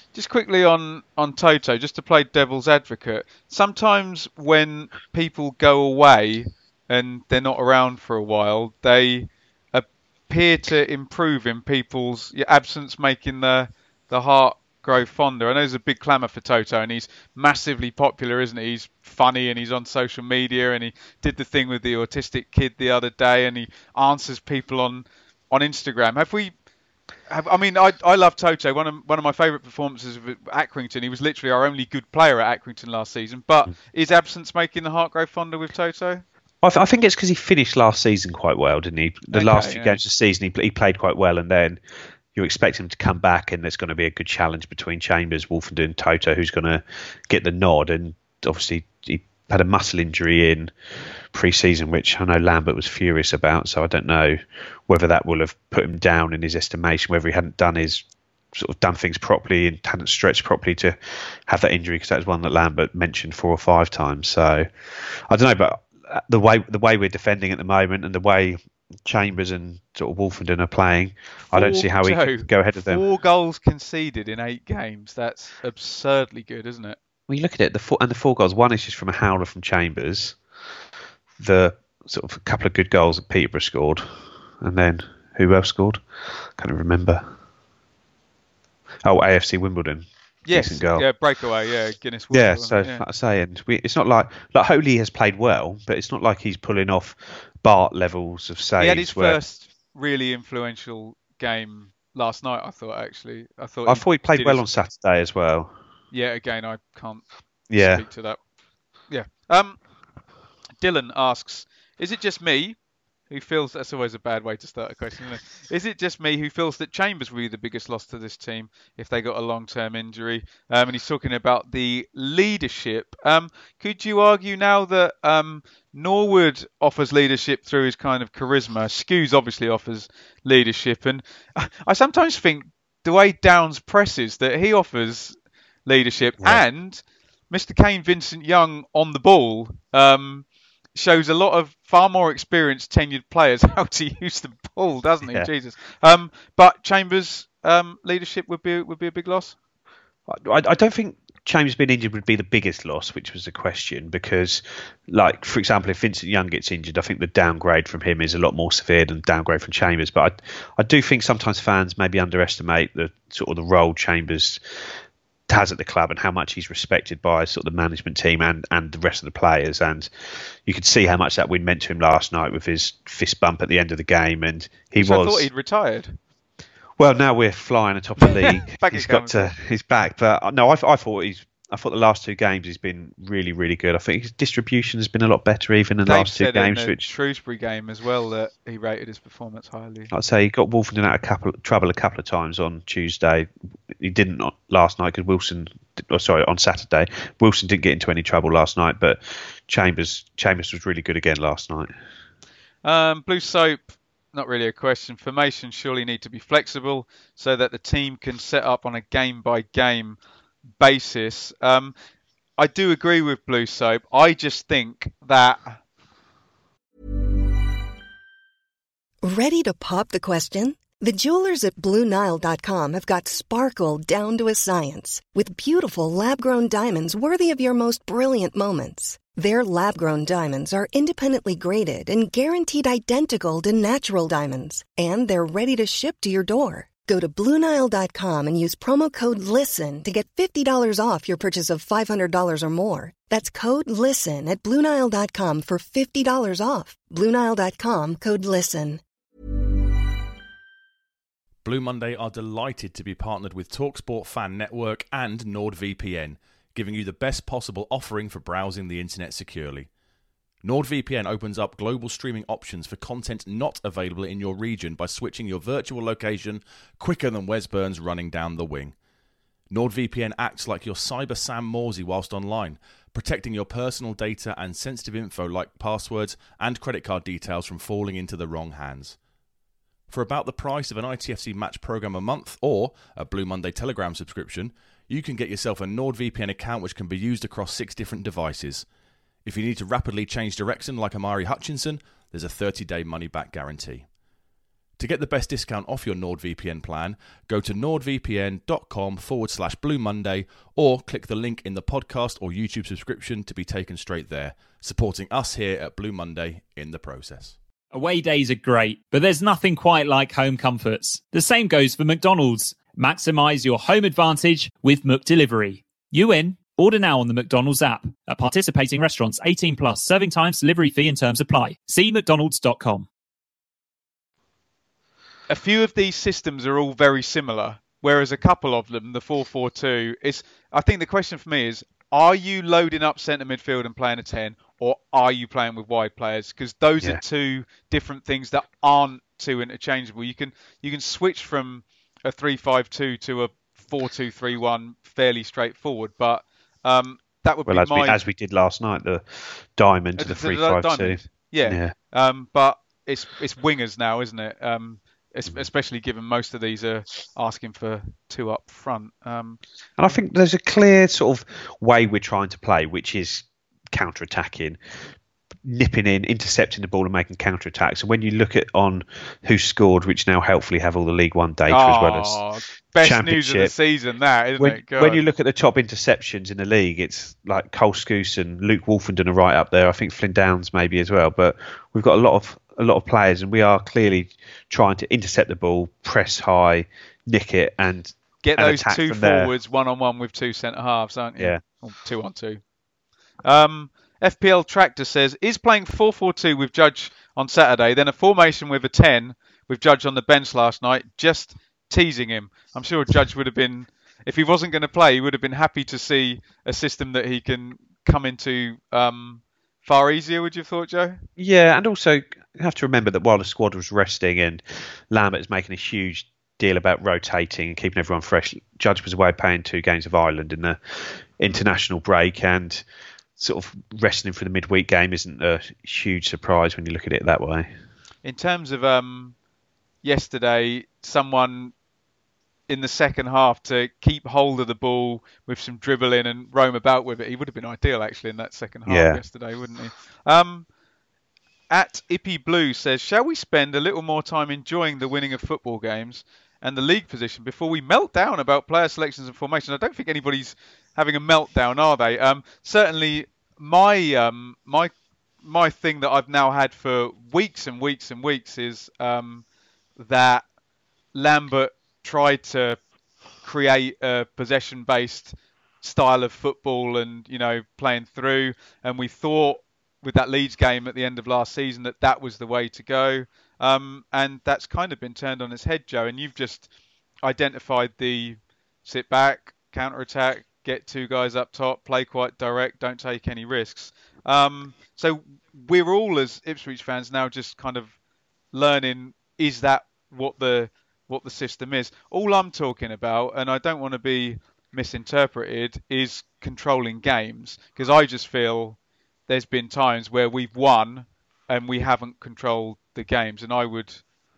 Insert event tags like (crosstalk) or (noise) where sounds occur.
Just quickly on on Toto, just to play devil's advocate. Sometimes when people go away and they're not around for a while, they appear to improve in people's absence, making the the heart grow fonder. I know there's a big clamour for Toto, and he's massively popular, isn't he? He's funny and he's on social media, and he did the thing with the autistic kid the other day, and he answers people on on Instagram. Have we? Have, I mean, I, I love Toto. One of one of my favourite performances of Accrington. He was literally our only good player at Accrington last season. But hmm. is absence making the heart grow fonder with Toto? I, th- I think it's because he finished last season quite well, didn't he? The Okay, last few yeah. games of the season, he, pl- he played quite well, and then you expect him to come back, and there's going to be a good challenge between Chambers, Woolfenden, Toto, who's going to get the nod. And obviously, he had a muscle injury in pre-season, which I know Lambert was furious about. So I don't know whether that will have put him down in his estimation, whether he hadn't done his sort of done things properly and hadn't stretched properly to have that injury because that was one that Lambert mentioned four or five times. So I don't know, but uh, the way the way we're defending at the moment and the way Chambers and sort of Woolfenden are playing, I don't see how we go ahead of them. Four goals conceded in eight games. That's absurdly good, isn't it? When you look at it, the four, and the four goals, one is just from a howler from Chambers. The sort of a couple of good goals that Peterborough scored, and then who else scored? I Can't remember. Oh, AFC Wimbledon. yes, yeah, breakaway, yeah, Guinness. Yeah, World, so yeah. like I say, and we, it's not like like Holy has played well, but it's not like he's pulling off Bart levels of saves. he had his where, first really influential game last night. I thought actually, I thought I thought he played well his- on Saturday as well. Yeah, again, I can't Yeah, speak to that. Yeah. Um, Dylan asks, is it just me who feels that's always a bad way to start a question? Isn't it? Is it just me who feels that Chambers will be the biggest loss to this team if they got a long-term injury? Um, and he's talking about the leadership. Um, could you argue now that um, Norwood offers leadership through his kind of charisma? Skuse obviously offers leadership, and (laughs) I sometimes think the way Downs presses that he offers leadership Yeah. and Mr. Kane Vincent Young on the ball um, shows a lot of far more experienced tenured players (laughs) how to use the ball, doesn't he? Yeah. Jesus. Um, but Chambers' um, leadership would be would be a big loss. I, I don't think Chambers being injured would be the biggest loss, which was the question, because, like for example, if Vincent Young gets injured, I think the downgrade from him is a lot more severe than downgrade from Chambers. But I, I do think sometimes fans maybe underestimate the sort of the role Chambers has at the club and how much he's respected by sort of the management team and, and the rest of the players. And you could see how much that win meant to him last night with his fist bump at the end of the game. And he So was. I thought he'd retired. Well, now we're flying atop the (laughs) league. Back he's got comes. to, he's back. But uh, no, I, I thought he's. I thought the last two games he's been really, really good. I think his distribution has been a lot better even in the Dave last two said in games. the Which Shrewsbury game as well that he rated his performance highly. I'd say he got Woolfenden out of couple, trouble a couple of times on Tuesday. He didn't on- last night because Wilson. Oh, sorry, on Saturday Wilson didn't get into any trouble last night, but Chambers Chambers was really good again last night. Um, blue soap, not really a question. Formations surely need to be flexible so that the team can set up on a game by game basis. Um, I do agree with blue soap. I just think that Ready to pop the question? The jewelers at BlueNile.com have got sparkle down to a science with beautiful lab grown diamonds worthy of your most brilliant moments. Their lab grown diamonds are independently graded and guaranteed identical to natural diamonds, and they're ready to ship to your door. Go to BlueNile.com and use promo code LISTEN to get $50 off your purchase of $500 or more. That's code LISTEN at BlueNile.com for $50 off. BlueNile.com code LISTEN. Blue Monday are delighted to be partnered with Talksport Fan Network and NordVPN, giving you the best possible offering for browsing the internet securely. NordVPN opens up global streaming options for content not available in your region by switching your virtual location quicker than Wes Burns running down the wing. NordVPN acts like your cyber Sam Morsey whilst online, protecting your personal data and sensitive info like passwords and credit card details from falling into the wrong hands. For about the price of an ITFC match program a month or a Blue Monday Telegram subscription, you can get yourself a NordVPN account which can be used across six different devices. If you need to rapidly change direction like Omari Hutchinson, there's a 30 day money back guarantee. To get the best discount off your NordVPN plan, go to nordvpn.com forward slash Blue Monday or click the link in the podcast or YouTube subscription to be taken straight there, supporting us here at Blue Monday in the process. Away days are great, but there's nothing quite like home comforts. The same goes for McDonald's. Maximize your home advantage with McDelivery. You in? Order now on the McDonald's app. At participating restaurants, 18 plus, serving times, delivery fee and terms apply. See mcdonalds.com. a few of these systems are all very similar, whereas a couple of them, the 4-4-2, is. I think the question for me is: Are you loading up centre midfield and playing a 10, or are you playing with wide players? Because those Yeah. are two different things that aren't too interchangeable. You can you can switch from a 3-5-2 to a 4-2-3-1 fairly straightforward, but um, that would Well, be as my we as we did last night, the diamond to the the- three five two. Yeah. Yeah. Um, but it's it's wingers now, isn't it? Um, es- especially given most of these are asking for two up front. Um, And I think there's a clear sort of way we're trying to play, which is counter attacking, nipping in, intercepting the ball, and making counter attacks. And when you look at on who scored, which now helpfully have all the League One data as well as oh, best news of the season, that isn't when, it? God. when you look at the top interceptions in the league, it's like Cole Skuse and Luke Woolfenden are right up there. I think Flynn Downs maybe as well. But we've got a lot of a lot of players, and we are clearly trying to intercept the ball, press high, nick it, and get And those two there. forwards one on one with two centre halves, aren't you? Yeah. Two on two. Um, FPL Tractor says, is playing 4-4-2 with Judge on Saturday, then a formation with a 10 with Judge on the bench last night, just teasing him. I'm sure Judge would have been, if he wasn't going to play, he would have been happy to see a system that he can come into um, far easier, would you have thought, Joe? Yeah, and also you have to remember that while the squad was resting and Lambert is making a huge deal about rotating and keeping everyone fresh, Judge was away playing two games of Ireland in the international break and sort of resting him for the midweek game isn't a huge surprise when you look at it that way. in terms of um, yesterday, someone in the second half to keep hold of the ball with some dribbling and roam about with it, he would have been ideal actually in that second half Yeah. yesterday, wouldn't he? Um, at Ippy Blue says, shall we spend a little more time enjoying the winning of football games and the league position before we melt down about player selections and formation? I don't think anybody's having a meltdown, are they? Um, certainly, my um, my my thing that I've now had for weeks and weeks and weeks is um, that Lambert tried to create a possession-based style of football and you know playing through, and we thought with that Leeds game at the end of last season that that was the way to go, um, and that's kind of been turned on its head, Joe. And you've just identified the sit back, counter attack, get two guys up top, play quite direct, don't take any risks. Um, so we're all as Ipswich fans now just kind of learning is that what the what the system is. All I'm talking about, and I don't want to be misinterpreted, is controlling games because I just feel there's been times where we've won and we haven't controlled the games, and I would